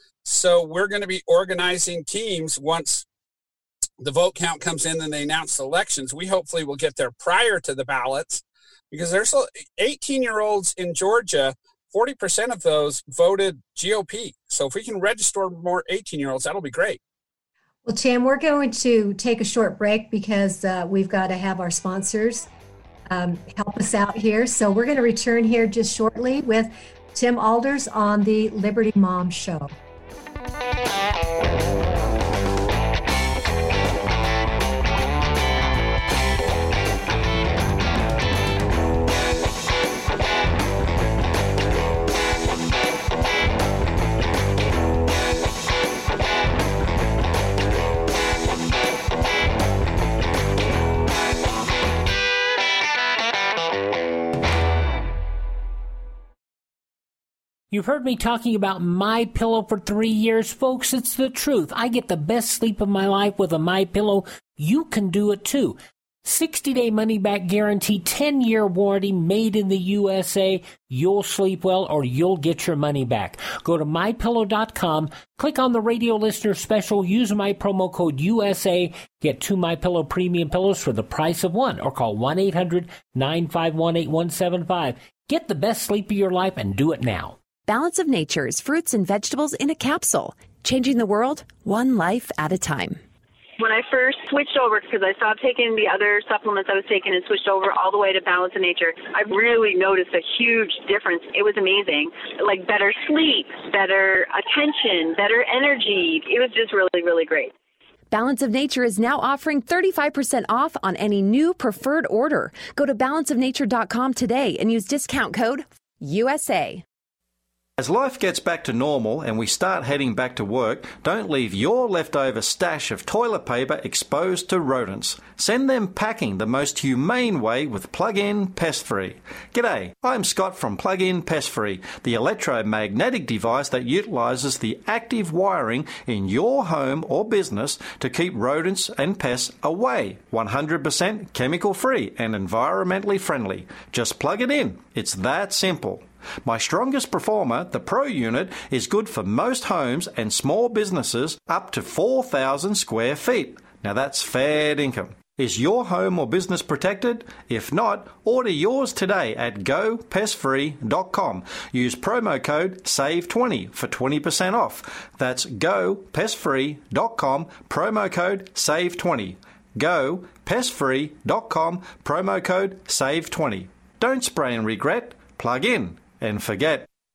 So we're going to be organizing teams once the vote count comes in and they announce the elections. We hopefully will get there prior to the ballots because there's 18 year olds in Georgia. 40% of those voted GOP. So if we can register more 18 year olds, that'll be great. Well, Tim, we're going to take a short break because uh, we've got to have our sponsors um, help us out here. So we're going to return here just shortly with Tim Aalders on the Liberty Mom Show. You've heard me talking about my pillow for 3 years, folks. It's the truth. I get the best sleep of my life with a my pillow. You can do it too. 60 day money back guarantee, 10 year warranty, made in the USA. You'll sleep well or you'll get your money back. Go to mypillow.com, click on the radio listener special, use my promo code USA, get two My Pillow premium pillows for the price of one or call 1-800-951-8175. Get the best sleep of your life and do it now. Balance of Nature's fruits and vegetables in a capsule, changing the world one life at a time. When I first switched over, because I stopped taking the other supplements I was taking and switched over all the way to Balance of Nature, I really noticed a huge difference. It was amazing. Like better sleep, better attention, better energy. It was just really, really great. Balance of Nature is now offering 35% off on any new preferred order. Go to balanceofnature.com today and use discount code USA. As life gets back to normal and we start heading back to work, don't leave your leftover stash of toilet paper exposed to rodents. Send them packing the most humane way with Plug-in Pest Free. G'day, I'm Scott from Plug-in Pest Free, the electromagnetic device that utilizes the active wiring in your home or business to keep rodents and pests away. 100% chemical free and environmentally friendly. Just plug it in. It's that simple. My strongest performer, the Pro unit, is good for most homes and small businesses up to 4,000 square feet. Now that's fair income. Is your home or business protected? If not, order yours today at gopestfree.com. Use promo code SAVE20 for 20% off. That's gopestfree.com, promo code SAVE20. Gopestfree.com, promo code SAVE20. Don't spray and regret, plug in and forget.